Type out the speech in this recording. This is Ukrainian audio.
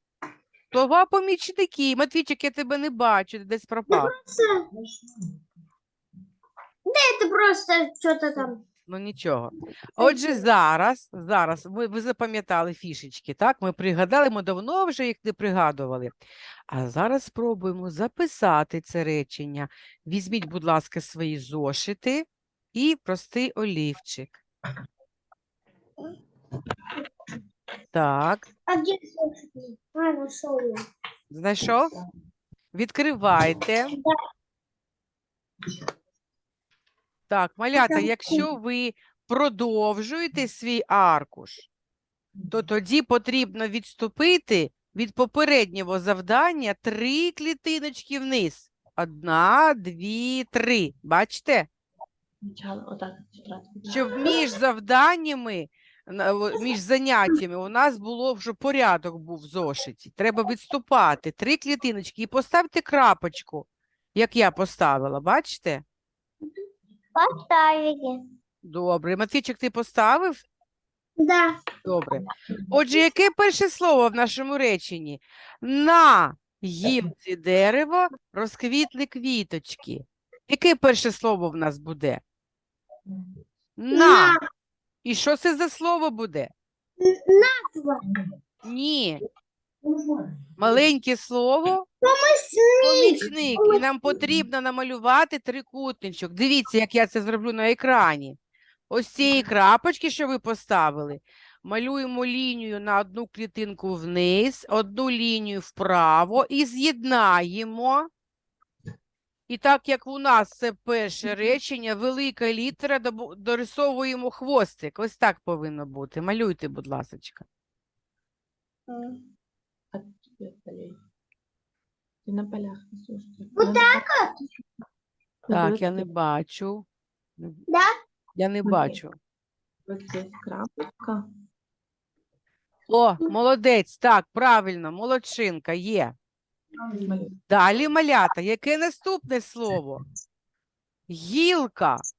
Слова помічники. Матвійчик, я тебе не бачу, ти десь пропав. Это просто что-то там. Ну нічого. Отже, зараз, зараз ви, ви запам'ятали фішечки, так? Ми пригадали, ми давно вже їх не пригадували. А зараз спробуємо записати це речення. Візьміть, будь ласка, свої зошити і простий олівчик. Так, А слушатель? А, нашел я. знайшов? Відкривайте. Так, малята, якщо ви продовжуєте свій аркуш, то тоді потрібно відступити від попереднього завдання три клітиночки вниз. Одна, дві, три. Бачите? Щоб між завданнями, між заняттями у нас було вже порядок був в зошиті. Треба відступати три клітиночки і поставте крапочку, як я поставила. Бачите? Поставили. Добре. Матвійчик, ти поставив? Да. Добре. Отже, яке перше слово в нашому реченні? На гілці дерева розквітли квіточки. Яке перше слово в нас буде? На. І що це за слово буде? Назва. Ні. Маленьке слово. Помічник. І нам потрібно намалювати трикутничок. Дивіться, як я це зроблю на екрані. Ось цієї крапочки, що ви поставили, малюємо лінію на одну клітинку вниз, одну лінію вправо і з'єднаємо. І так як у нас це перше речення, велика літера, дорисовуємо хвостик. Ось так повинно бути. Малюйте, будь ласочка. М. А тебе полей. Ти на полях. Вот так Так, я не бачу. Да? Я не Окей. бачу. Крапочка. О, молодець, так, правильно, молодчинка, є. Далі малята. Яке наступне слово? Гілка.